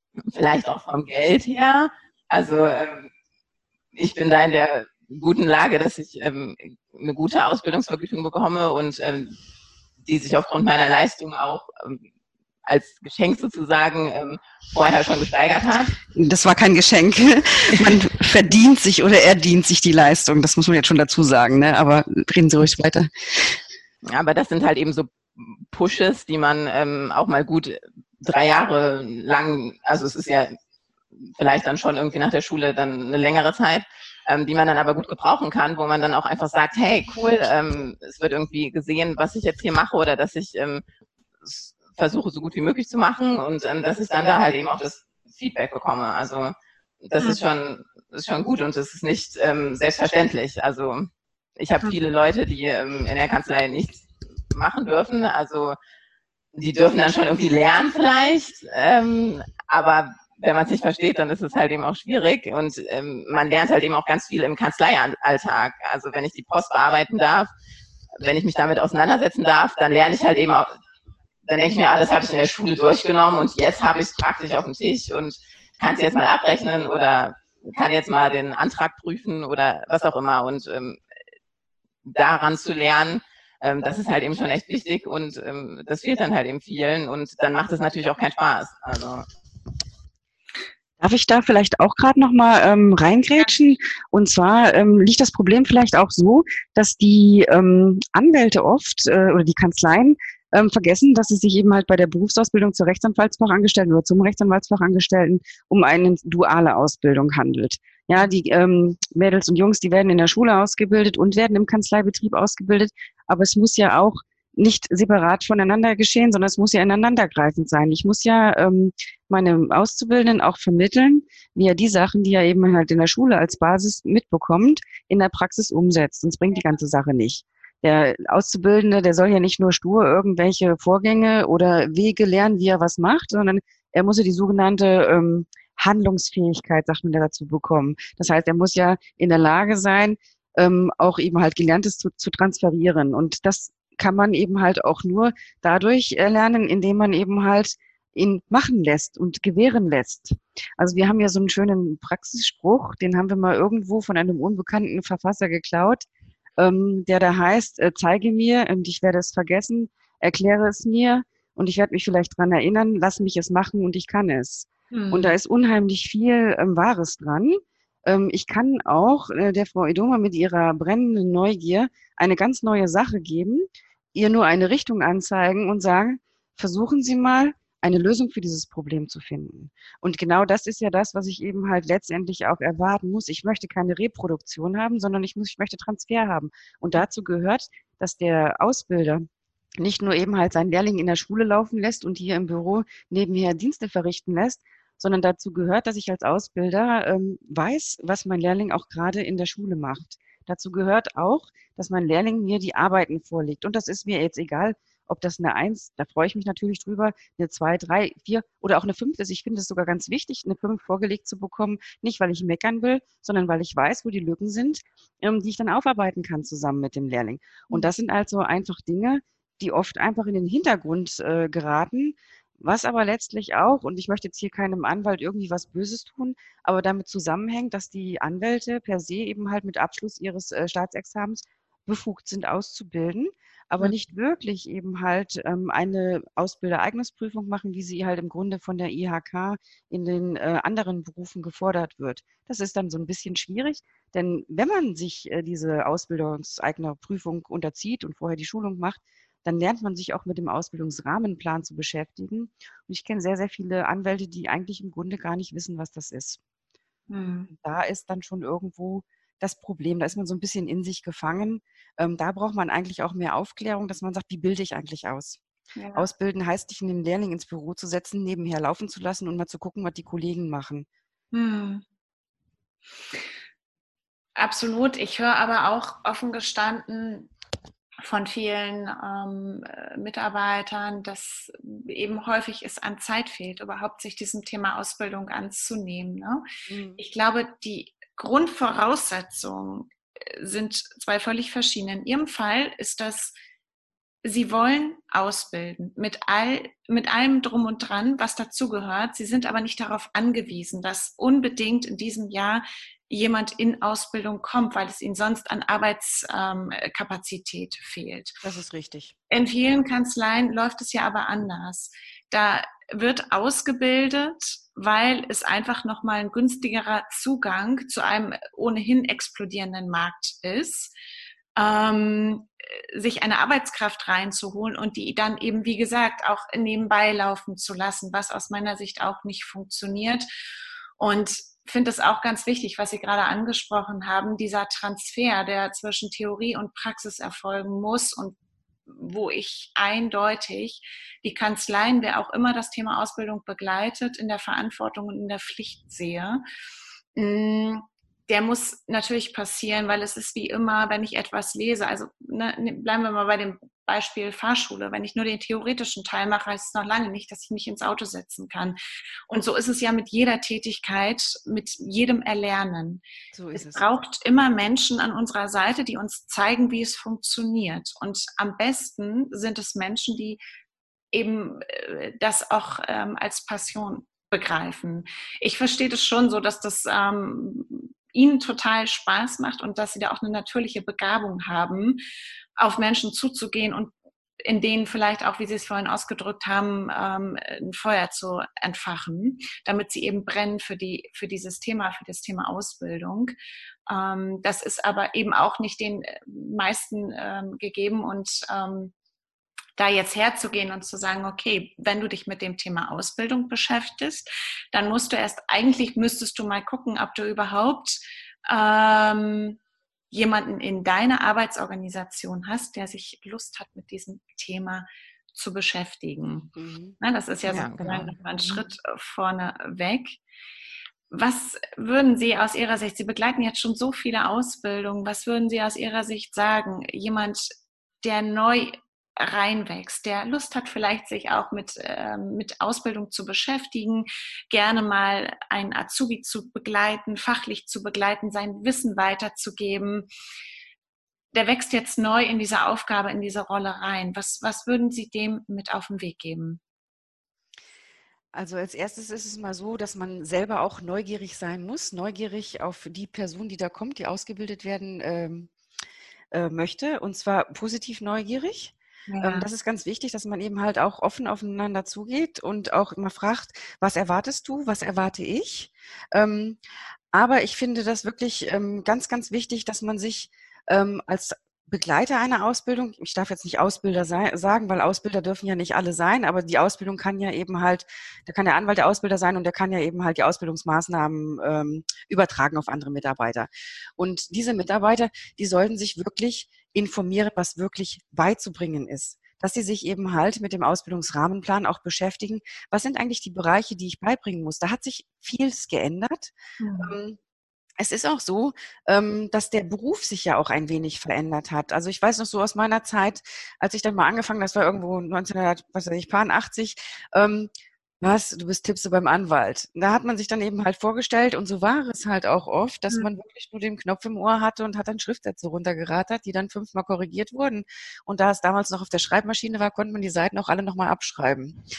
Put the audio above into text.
vielleicht auch vom Geld her. Also ähm, ich bin da in der guten Lage, dass ich ähm, eine gute Ausbildungsvergütung bekomme und ähm, die sich aufgrund meiner Leistung auch ähm, als Geschenk sozusagen ähm, vorher schon gesteigert hat. Das war kein Geschenk. Man verdient sich oder er dient sich die Leistung. Das muss man jetzt schon dazu sagen. Ne? Aber reden Sie ruhig weiter. Aber das sind halt eben so Pushes, die man ähm, auch mal gut drei Jahre lang, also es ist ja vielleicht dann schon irgendwie nach der Schule dann eine längere Zeit, ähm, die man dann aber gut gebrauchen kann, wo man dann auch einfach sagt, hey, cool, ähm, es wird irgendwie gesehen, was ich jetzt hier mache oder dass ich ähm, versuche, so gut wie möglich zu machen und ähm, dass ich dann da halt eben auch das Feedback bekomme. Also das ist schon, ist schon gut und das ist nicht ähm, selbstverständlich. Also ich habe viele Leute, die ähm, in der Kanzlei nichts machen dürfen. Also die dürfen dann schon irgendwie lernen vielleicht, ähm, aber wenn man es nicht versteht, dann ist es halt eben auch schwierig und ähm, man lernt halt eben auch ganz viel im Kanzleialltag. Also wenn ich die Post bearbeiten darf, wenn ich mich damit auseinandersetzen darf, dann lerne ich halt eben auch, dann denke ich mir, alles habe ich in der Schule durchgenommen und jetzt habe ich es praktisch auf dem Tisch und kann es jetzt mal abrechnen oder kann jetzt mal den Antrag prüfen oder was auch immer und ähm, daran zu lernen, ähm, das ist halt eben schon echt wichtig und ähm, das fehlt dann halt eben vielen und dann macht es natürlich auch keinen Spaß. Also Darf ich da vielleicht auch gerade noch mal ähm, reingrätschen? Und zwar ähm, liegt das Problem vielleicht auch so, dass die ähm, Anwälte oft äh, oder die Kanzleien ähm, vergessen, dass es sich eben halt bei der Berufsausbildung zur Rechtsanwaltsfachangestellten oder zum Rechtsanwaltsfachangestellten um eine duale Ausbildung handelt. Ja, die ähm, Mädels und Jungs, die werden in der Schule ausgebildet und werden im Kanzleibetrieb ausgebildet, aber es muss ja auch nicht separat voneinander geschehen, sondern es muss ja ineinandergreifend sein. Ich muss ja ähm, meine Auszubildenden auch vermitteln, wie er die Sachen, die er eben halt in der Schule als Basis mitbekommt, in der Praxis umsetzt. Sonst bringt die ganze Sache nicht. Der Auszubildende, der soll ja nicht nur stur irgendwelche Vorgänge oder Wege lernen, wie er was macht, sondern er muss ja die sogenannte ähm, Handlungsfähigkeit, sagt man, dazu bekommen. Das heißt, er muss ja in der Lage sein, ähm, auch eben halt Gelerntes zu, zu transferieren. Und das kann man eben halt auch nur dadurch lernen, indem man eben halt ihn machen lässt und gewähren lässt. Also wir haben ja so einen schönen Praxisspruch, den haben wir mal irgendwo von einem unbekannten Verfasser geklaut, ähm, der da heißt, äh, zeige mir und ich werde es vergessen, erkläre es mir und ich werde mich vielleicht dran erinnern, lass mich es machen und ich kann es. Mhm. Und da ist unheimlich viel ähm, Wahres dran. Ähm, ich kann auch äh, der Frau Edoma mit ihrer brennenden Neugier eine ganz neue Sache geben, ihr nur eine Richtung anzeigen und sagen, versuchen Sie mal, eine Lösung für dieses Problem zu finden. Und genau das ist ja das, was ich eben halt letztendlich auch erwarten muss. Ich möchte keine Reproduktion haben, sondern ich muss, ich möchte Transfer haben. Und dazu gehört, dass der Ausbilder nicht nur eben halt seinen Lehrling in der Schule laufen lässt und hier im Büro nebenher Dienste verrichten lässt, sondern dazu gehört, dass ich als Ausbilder ähm, weiß, was mein Lehrling auch gerade in der Schule macht. Dazu gehört auch, dass mein Lehrling mir die Arbeiten vorlegt. Und das ist mir jetzt egal, ob das eine Eins, da freue ich mich natürlich drüber, eine zwei, drei, vier oder auch eine fünf ist. Ich finde es sogar ganz wichtig, eine fünf vorgelegt zu bekommen. Nicht, weil ich meckern will, sondern weil ich weiß, wo die Lücken sind, ähm, die ich dann aufarbeiten kann zusammen mit dem Lehrling. Und das sind also einfach Dinge, die oft einfach in den Hintergrund äh, geraten, was aber letztlich auch, und ich möchte jetzt hier keinem Anwalt irgendwie was Böses tun, aber damit zusammenhängt, dass die Anwälte per se eben halt mit Abschluss ihres äh, Staatsexamens befugt sind auszubilden, aber nicht wirklich eben halt ähm, eine Ausbildereignungsprüfung machen, wie sie halt im Grunde von der IHK in den äh, anderen Berufen gefordert wird. Das ist dann so ein bisschen schwierig, denn wenn man sich äh, diese Ausbildungseigner Prüfung unterzieht und vorher die Schulung macht, dann lernt man sich auch mit dem Ausbildungsrahmenplan zu beschäftigen. Und ich kenne sehr, sehr viele Anwälte, die eigentlich im Grunde gar nicht wissen, was das ist. Mhm. Da ist dann schon irgendwo das Problem. Da ist man so ein bisschen in sich gefangen. Ähm, da braucht man eigentlich auch mehr Aufklärung, dass man sagt, wie bilde ich eigentlich aus? Ja. Ausbilden heißt, dich in den Lehrling ins Büro zu setzen, nebenher laufen zu lassen und mal zu gucken, was die Kollegen machen. Hm. Absolut. Ich höre aber auch offen gestanden, von vielen ähm, äh, Mitarbeitern, dass eben häufig es an Zeit fehlt, überhaupt sich diesem Thema Ausbildung anzunehmen. Ne? Mhm. Ich glaube, die Grundvoraussetzungen äh, sind zwei völlig verschiedene. In Ihrem Fall ist das Sie wollen ausbilden mit all, mit allem drum und dran, was dazugehört. Sie sind aber nicht darauf angewiesen, dass unbedingt in diesem Jahr jemand in Ausbildung kommt, weil es ihnen sonst an Arbeitskapazität ähm, fehlt. Das ist richtig. In vielen Kanzleien läuft es ja aber anders. Da wird ausgebildet, weil es einfach nochmal ein günstigerer Zugang zu einem ohnehin explodierenden Markt ist. Ähm, sich eine Arbeitskraft reinzuholen und die dann eben, wie gesagt, auch nebenbei laufen zu lassen, was aus meiner Sicht auch nicht funktioniert. Und finde es auch ganz wichtig, was Sie gerade angesprochen haben, dieser Transfer, der zwischen Theorie und Praxis erfolgen muss und wo ich eindeutig die Kanzleien, wer auch immer das Thema Ausbildung begleitet, in der Verantwortung und in der Pflicht sehe. Mm, der muss natürlich passieren, weil es ist wie immer, wenn ich etwas lese, also ne, bleiben wir mal bei dem Beispiel Fahrschule, wenn ich nur den theoretischen Teil mache, heißt es noch lange nicht, dass ich mich ins Auto setzen kann. Und so ist es ja mit jeder Tätigkeit, mit jedem Erlernen. So es, es braucht immer Menschen an unserer Seite, die uns zeigen, wie es funktioniert. Und am besten sind es Menschen, die eben äh, das auch ähm, als Passion begreifen. Ich verstehe das schon so, dass das ähm, ihnen total Spaß macht und dass sie da auch eine natürliche Begabung haben, auf Menschen zuzugehen und in denen vielleicht auch, wie Sie es vorhin ausgedrückt haben, ähm, ein Feuer zu entfachen, damit sie eben brennen für die für dieses Thema, für das Thema Ausbildung. Ähm, das ist aber eben auch nicht den meisten ähm, gegeben und da jetzt herzugehen und zu sagen, okay, wenn du dich mit dem Thema Ausbildung beschäftigst, dann musst du erst, eigentlich müsstest du mal gucken, ob du überhaupt ähm, jemanden in deiner Arbeitsorganisation hast, der sich Lust hat, mit diesem Thema zu beschäftigen. Mhm. Na, das ist ja, ja sozusagen genau. ein mhm. Schritt vorne weg. Was würden Sie aus Ihrer Sicht, Sie begleiten jetzt schon so viele Ausbildungen, was würden Sie aus Ihrer Sicht sagen, jemand, der neu reinwächst, der Lust hat, vielleicht sich auch mit, äh, mit Ausbildung zu beschäftigen, gerne mal einen Azubi zu begleiten, fachlich zu begleiten, sein Wissen weiterzugeben. Der wächst jetzt neu in diese Aufgabe, in diese Rolle rein. Was, was würden Sie dem mit auf den Weg geben? Also als erstes ist es mal so, dass man selber auch neugierig sein muss, neugierig auf die Person, die da kommt, die ausgebildet werden ähm, äh, möchte, und zwar positiv neugierig. Ähm, ja. das ist ganz wichtig, dass man eben halt auch offen aufeinander zugeht und auch immer fragt, was erwartest du, was erwarte ich? Ähm, aber ich finde das wirklich ähm, ganz, ganz wichtig, dass man sich als Begleiter einer Ausbildung, ich darf jetzt nicht Ausbilder sei, sagen, weil Ausbilder dürfen ja nicht alle sein, aber die Ausbildung kann ja eben halt, da kann der Anwalt der Ausbilder sein und der kann ja eben halt die Ausbildungsmaßnahmen ähm, übertragen auf andere Mitarbeiter. Und diese Mitarbeiter, die sollten sich wirklich informieren, was wirklich beizubringen ist dass sie sich eben halt mit dem Ausbildungsrahmenplan auch beschäftigen. Was sind eigentlich die Bereiche, die ich beibringen muss? Da hat sich vieles geändert. Mhm es ist auch so, ähm, dass der Beruf sich ja auch ein wenig verändert hat. Also ich weiß noch so aus meiner Zeit, als ich dann mal angefangen, das war irgendwo 1980, ähm, was, du bist Tippse beim Anwalt. Da hat man sich dann eben halt vorgestellt und so war es halt auch oft, dass mhm. man wirklich nur den Knopf im Ohr hatte und hat dann Schriftsätze runtergerattert, die dann fünfmal korrigiert wurden. Und da es damals noch auf der Schreibmaschine war, konnte man die Seiten auch alle nochmal abschreiben.